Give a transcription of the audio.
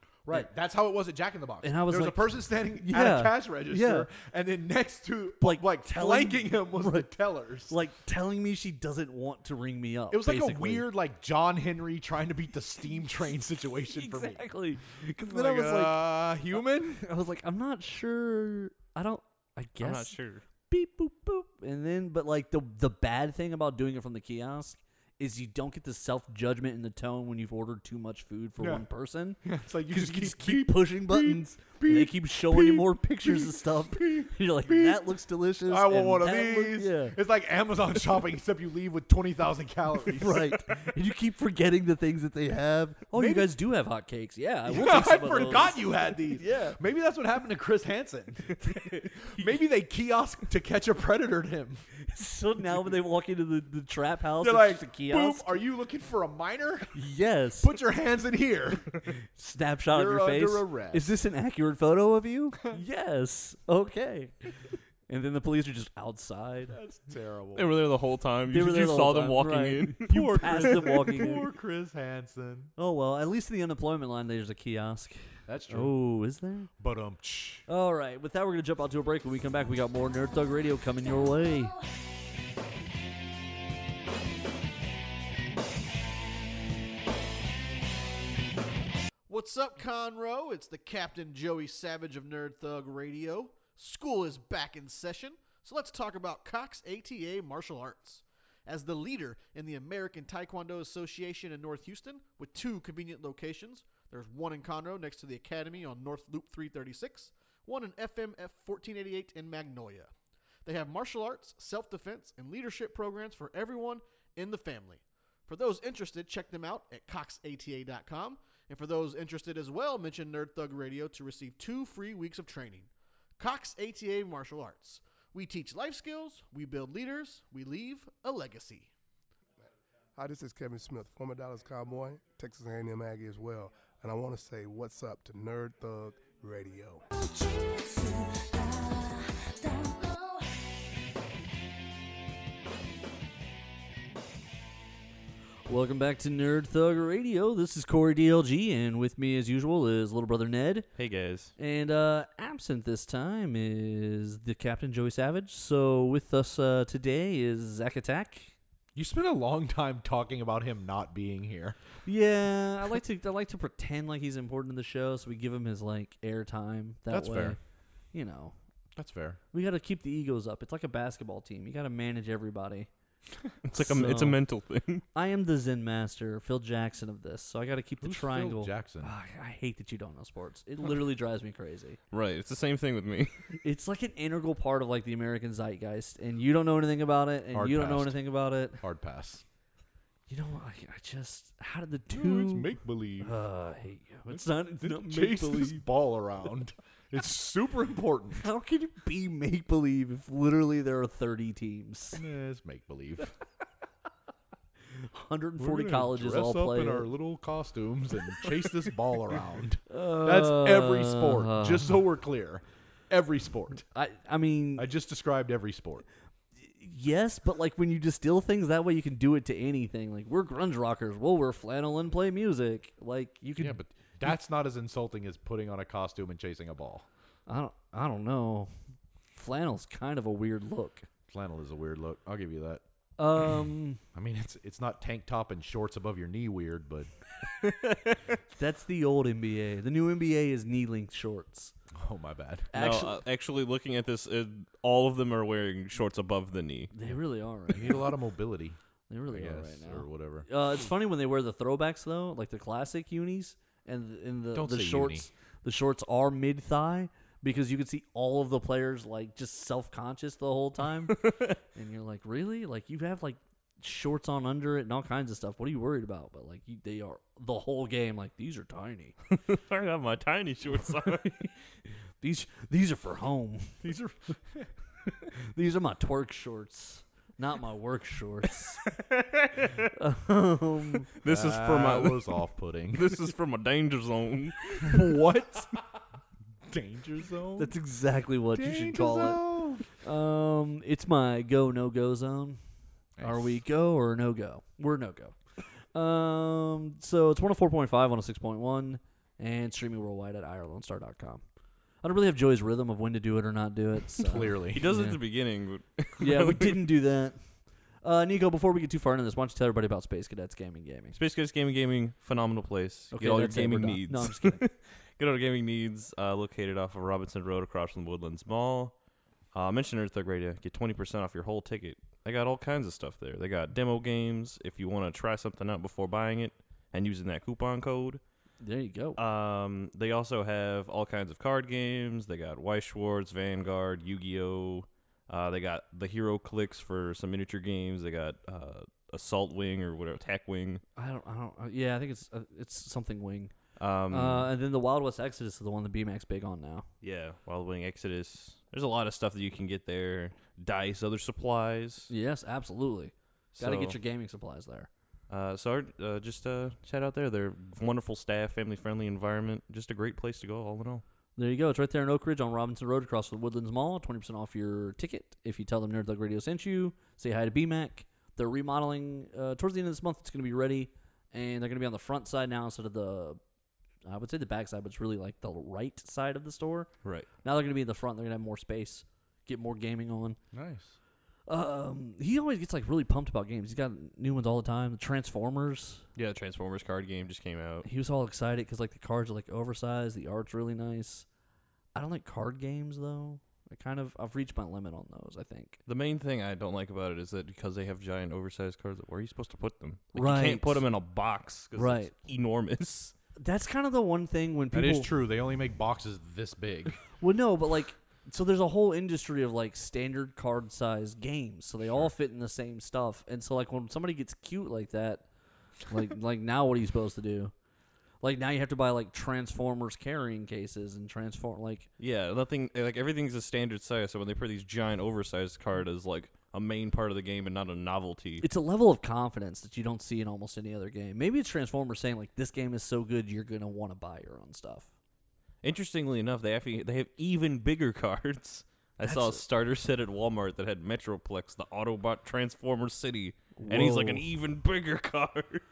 Right. That's how it was at Jack in the Box. And I was there was like- a person standing at Yeah. a cash register, Yeah. and then next to Like, like, like telling- flanking him was the tellers. Like telling me she doesn't want to ring me up. it was like a basically. weird like John Henry trying to beat the steam train situation for me. Exactly. Because Then then I was like, uh, human. I was like, I'm not sure. I don't. I guess. I'm not sure. Beep boop boop. And then, but like the the bad thing about doing it from the kiosk is you don't get the self judgment in the tone when you've ordered too much food for Yeah. one person. It's like you 'Cause you just keep, just keep beep, pushing beep, buttons. and they beep, keep showing you beep, more pictures beep, of stuff. beep, You're like, beep. that looks delicious. I want and one of that look- these. yeah. It's like Amazon shopping, except you leave with twenty thousand calories. Right, and you keep forgetting the things that they have. Oh, you Maybe- guys do have hotcakes. Yeah, I will Yeah, take I some of forgot those. you had these. Yeah. Maybe that's what happened to Chris Hansen. Maybe they kiosk to catch a predator to him. So now when they walk into the, the trap house, They're it's like, just a boom, kiosk. are you looking for a minor? yes, Put your hands in here. snapshot You're of your under face. arrest. Is this an accurate photo of you? yes. Okay. And then the police are just outside. That's terrible. They were there the whole time. They You, were you there the saw whole them time, walking right. in. You passed them walking in. Poor Chris Hansen. Oh well, at least in the unemployment line there's a kiosk. That's Oh, is there? But um, tsh. All right. With that, we're gonna jump out to a break. When we come back, we got more Nerd Thug Radio coming your way. What's up, Conroe? It's the Captain Joey Savage of Nerd Thug Radio. School is back in session, so let's talk about Cox ATA Martial Arts. As the leader in the American Taekwondo Association in North Houston, with two convenient locations, there's one in Conroe next to the Academy on North Loop 336, one in FMF 1488 in Magnolia. They have martial arts, self defense, and leadership programs for everyone in the family. For those interested, check them out at coxata.com. And for those interested as well, mention Nerd Thug Radio to receive two free weeks of training. Cox ATA Martial Arts. We teach life skills, we build leaders, we leave a legacy. Hi, this is Kevin Smith, former Dallas Cowboy, Texas A&M Aggie as well, and I want to say what's up to Nerd Thug Radio. Welcome back to Nerd Thug Radio. This is Corey DLG, and with me, as usual, is little brother Ned. Hey guys. And uh, absent this time is the Captain Joey Savage. So with us uh, today is Zack Attack. You spent a long time talking about him not being here. Yeah, I like to I like to pretend like he's important to the show, so we give him his like airtime. That That's way, fair. You know, That's fair. we got to keep the egos up. It's like a basketball team. You got to manage everybody. It's like a, it's So- a mental thing. I am the Zen master, Phil Jackson of this, so I got to keep the Who's Phil triangle. Jackson? Ah, I hate that you don't know sports. It literally drives me crazy. Right. It's the same thing with me. It's like an integral part of like the American zeitgeist, and you don't know anything about it, and Hard you don't know passed. anything about it. Hard pass. You know, what, I, I just how did the Ooh, it's two? make believe. uh, I hate you. It's not. It's not make Chase this believe. ball around. It's super important. How can it be make believe if literally there are thirty teams, Eh, It's make believe. We're 140 gonna colleges dress all up play? in it. our little costumes and chase this ball around. That's every Uh, sport. Just so we're clear, every sport. I, I mean, I just described every sport. yes, but like when you distill things that way, you can do it to anything. Like we're grunge rockers. We'll wear flannel and play music. Like you can. Yeah, but that's not as insulting as putting on a costume and chasing a ball. I don't. I don't know. Flannel's kind of a weird look. Flannel is a weird look. I'll give you that. Um, I mean, it's it's not tank top and shorts above your knee weird, but that's the old NBA. The new NBA is knee length shorts. oh my bad. Actually, no, uh, actually, looking at this, uh, all of them are wearing shorts above the knee. they really are. Right. You need a lot of mobility, They I really guess, are right now. or whatever. Uh, it's funny when they wear the throwbacks though, like the classic unis, and in the Don't the say shorts. uni. The shorts are mid thigh because you can see all of the players like just self conscious the whole time, and you're like, really? Like you have like shorts on under it and all kinds of stuff. What are you worried about? But like you, they are the whole game. Like these are tiny. I got my tiny shorts on. these these are for home. These are These are my twerk shorts, not my work shorts. um, this is for That my. was off putting. This is for my danger zone. what? Danger zone. that's exactly what you should call it. Um, it's my go no go zone. Are we go or no go? We're no go. Um, so it's one of four point five on a six point one, and streaming worldwide at irlonestar.com. I don't really have Joey's rhythm of when to do it or not do it. So. He Clearly. does it Yeah. at the beginning. But yeah, we didn't do that. Uh, Nico, before we get too far into this, why don't you tell everybody about Space Cadets Gaming Gaming? Space Case Gaming Gaming, phenomenal place. Okay, Get all your that's it, we're gaming done. needs. No, I'm just kidding. Get all your gaming needs. Uh, located off of Robinson Road, across from the Woodlands Mall. Uh, mention Earth Thug Radio. Get twenty percent off your whole ticket. They got all kinds of stuff there. They got demo games if you want to try something out before buying it and using that coupon code. there you go. Um, they also have all kinds of card games. They got Weiss Schwartz, Vanguard, Yu Gi Oh. Uh, they got the Hero Clicks for some miniature games. They got uh, Assault Wing or whatever, Attack Wing. I don't. I don't. Uh, yeah, I think it's uh, it's something wing. Um, Uh, and then the Wild West Exodus is the one that BMAC's big on now. yeah, Wild Wing Exodus. There's a lot of stuff that you can get there. Dice, other supplies. Yes, absolutely. Got to get So- your gaming supplies there. Uh, so our- uh, just uh, shout out there. They're wonderful staff, family friendly environment. Just a great place to go, all in all. There you go. It's right there in Oak Ridge on Robinson Road across from Woodlands Mall. 20% off your ticket if you tell them Nerd Thug Radio sent you. Say hi to BMAC. They're remodeling uh, towards the end of this month. It's going to be ready. And they're going to be on the front side now instead of the, I would say the back side, but it's really like the right side of the store. Right. Now they're going to be in the front. They're going to have more space, get more gaming on. Nice. Um, he always gets like really pumped about games. He's got new ones all the time. The Transformers. Yeah, the Transformers card game just came out. He was all excited because like the cards are like oversized. The art's really nice. I don't like card games though. I kind of I've reached my limit on those. I think. The main thing I don't like about it is that because they have giant oversized cards, where are you supposed to put them? Like, You Right. can't put them in a box because Right. it's enormous. That's kind of the one thing when people. That is true. They only make boxes this big. Well, no, but like so there's a whole industry of like standard card size games, so they all fit in the same stuff. And so like when somebody gets cute like that, like like now what are you supposed to do? Like now you have to buy like Transformers carrying cases and transform like Yeah, nothing like everything's a standard size. So when they put these giant oversized card as like a main part of the game and not a novelty, it's a level of confidence that you don't see in almost any other game. Maybe it's Transformers saying like this game is so good you're gonna want to buy your own stuff. interestingly enough, they have they have even bigger cards. I saw a starter set at Walmart that had Metroplex, the Autobot Transformer City, and he's like an Whoa. even bigger card.